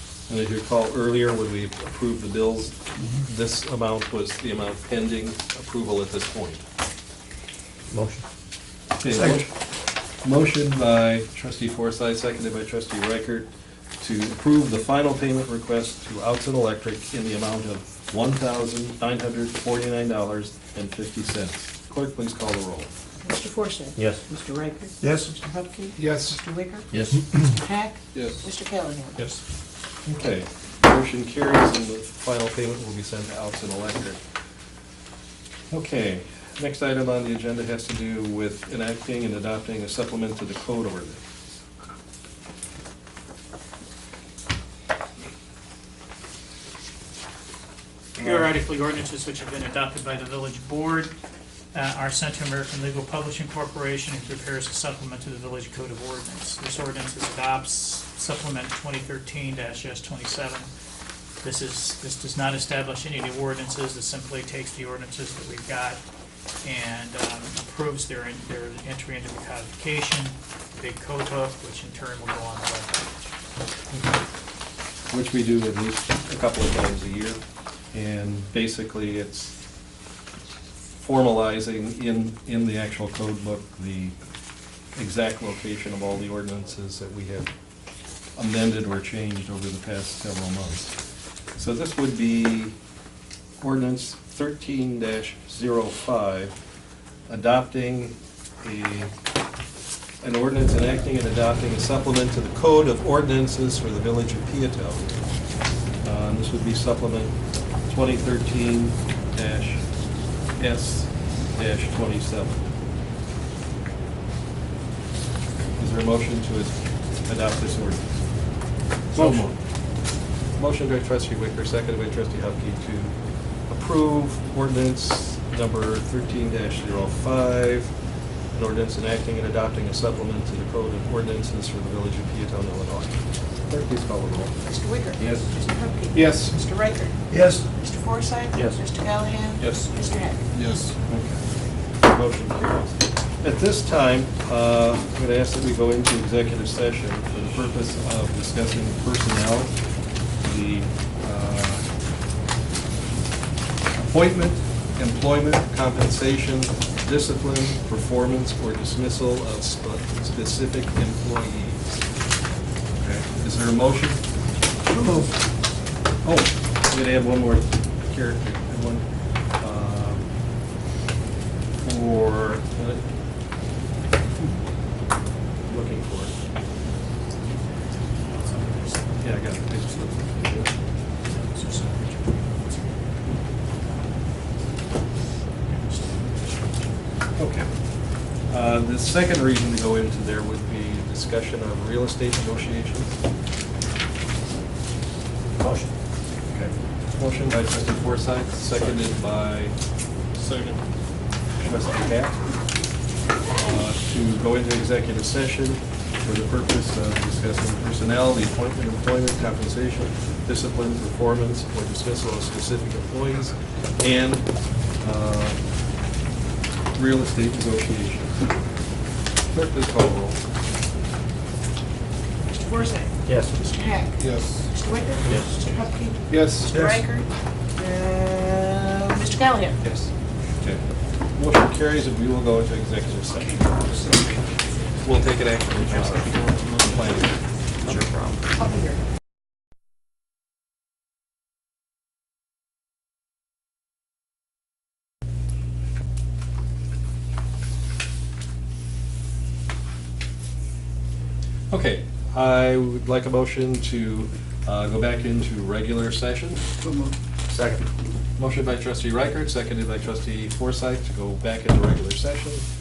And if you recall earlier, when we approved the bills, this amount was the amount pending approval at this point. Motion. Okay, Second. Motion by trustee Forsythe, seconded by trustee Reichert, to approve the final payment request to Outson Electric in the amount of one thousand nine hundred forty-nine dollars and fifty cents. Clerk, please call the roll. Mr. Forsyth? Yes. Mr. Riker? Yes. Mr. Hupkey? Yes. Mr. Wicker? Yes. Mr. Hack? Yes. Mr. Callahan? Yes. Okay, motion carries and the final payment will be sent to Outson Electric. Okay, next item on the agenda has to do with enacting and adopting a supplement to the code ordinance. Periodically ordinances which have been adopted by the village board. Uh, Our Central American Legal Publishing Corporation and prepares a supplement to the village code of ordinance. This ordinance is adopts supplement 2013-S27. This is, this does not establish any new ordinances, it simply takes the ordinances that we've got and um, approves their, their entry into the codification, big code book, which in turn will go on the webpage. which we do at least a couple of times a year. And basically, it's formalizing in, in the actual code book, the exact location of all the ordinances that we have amended or changed over the past several months. So this would be ordinance thirteen 5 adopting a an ordinance enacting and adopting a supplement to the Code of Ordinances for the Village of Peatone. Uh, and This would be supplement 2013-S-27. Is there a motion to adopt this ordinance? So Motion by trustee Wicker, seconded by trustee Hupkey to approve ordinance number thirteen 5 an ordinance enacting and adopting a supplement to the Code of Ordinances for the Village of Peatone, Illinois. Clerk, please call the roll. Mr. Wicker? Yes. Mr. Hupkey? Yes. Mr. Riker? Yes. Mr. Forsyth? Yes. Mr. Callahan? Yes. Mr. Hack? Yes. Okay. Motion carries. At this time, uh, I'm going to ask that we go into executive session for the purpose of discussing personnel, the uh, appointment, employment, compensation, discipline, performance, or dismissal of sp- specific employees. Okay. Is there a motion? Oh, I'm going to add one more character, and one, um, for, uh, looking for it. Yeah, I got it. I just looked for it. Okay. Uh, The second reason to go into there would be discussion of real estate negotiations. Motion. Okay. Motion by trustee Forsythe, seconded by Second. trustee Cap, uh, to go into executive session for the purpose of discussing personnel, the appointment, employment, compensation, discipline, performance, or dismissal of specific employees, and uh, real estate negotiations. Clerk, please call the roll. Mr. Forsyth? Yes. Mr. Hack? Yes. Mr. Wicker? Yes. Mr. Hupkey? Yes. Mr. Riker? Uh, Mr. Callahan? Yes. Okay. Motion carries, and we will go into executive session. We'll take it after the job. Planning. Up here. Okay, I would like a motion to uh, go back into regular session. Second. Motion by trustee Reichert, seconded by trustee Forsythe to go back into regular session.